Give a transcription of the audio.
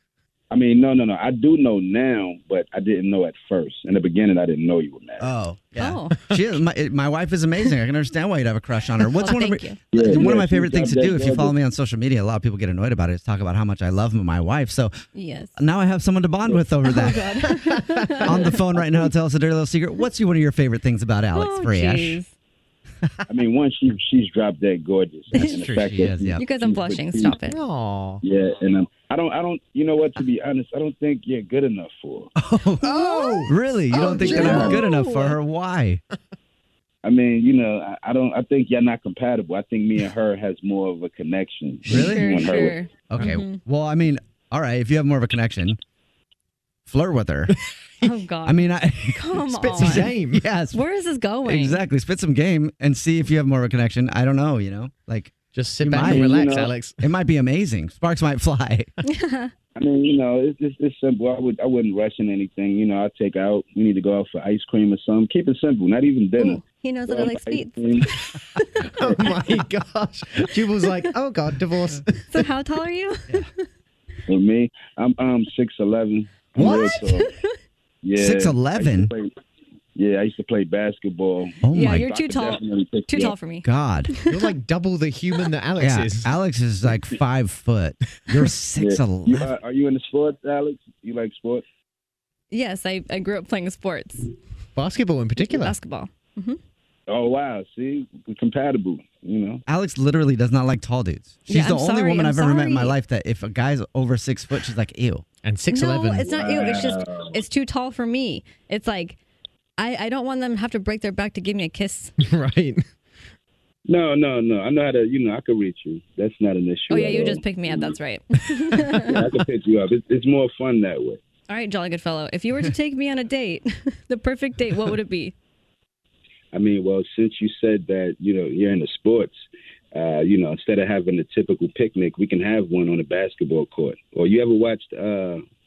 I mean, no, no, no. I do know now, but I didn't know at first. In the beginning, I didn't know you were married. Oh, yeah. Oh. She is, my, my wife is amazing. I can understand why you'd have a crush on her. What's Oh, one of thank her, you. Yeah, one of yeah, my she- favorite things to that- do? If you that- follow me on social media, a lot of people get annoyed about it. Is talk about how much I love my wife. So Yes. now I have someone to bond with over that. God. Oh, on the phone right now, tell us a dirty little secret. What's one of your favorite things about Alex Oh, Friash? jeez. I mean, once she she's drop dead gorgeous. That's And the true, fact she that is, yeah. You guys, I'm blushing. Stop it. Aw. Yeah, and um, I don't, I don't. You know what? To be honest, I don't think you're good enough for. her. Oh. Really? You don't think that I'm no. good enough for her? Why? I mean, you know, I, I don't. I think you're not compatible. I think me and her has more of a connection. Really? You Sure, and her. sure. Okay. Mm-hmm. Well, I mean, all right. If you have more of a connection, flirt with her. Oh, God. I mean, I. come Spits on. his aim. yes. Where is this going? Exactly. Spit some game and see if you have more of a connection. I don't know. You know, like Just sit You back might, and relax, you know. Alex. it might be amazing. Sparks might fly. I mean, you know, it's just it's simple. I would I wouldn't rush in anything. You know, I take out. We need to go out for ice cream or something. Keep it simple. Not even dinner. Ooh, he knows Go that I out like for ice sweets. cream. Oh my gosh. Jubal's like, oh God, divorce. So, how tall are you? With me, I'm um six eleven. What? Yeah, 6'11"? I used to play- Yeah, I used to play basketball. Oh yeah, my you're I too could tall. definitely pick Too you tall up. for me. God. You're like double the human that Alex yeah, is. Alex is like five foot. You're Yeah. six You uh, eleven. are, are you into sports, Alex? You like sports? Yes, I, I grew up playing sports, Basketball in particular. basketball. Oh wow, see, we're compatible. You know. Alex literally does not like tall dudes. She's Yeah, the I'm only sorry, woman I'm have ever met in my sorry. life that if a guy's over six foot, she's like, ew. And six eleven. No, it's not ew. It's just it's too tall for me. It's like I, I don't want them to have to break their back to give me a kiss. right. No, no, no. I know how to. You know, I could reach you. That's not an issue. Oh yeah, at you all. just picked me up. That's right. Yeah, I could pick you up. It's, it's more fun that way. All right, Jolly Good Fellow. If you were to take me on a date, the perfect date, what would it be? I mean, well, since you said that, you know, you're into sports, uh, you know, instead of having a typical picnic, we can have one on a basketball court. Or you ever watched, uh,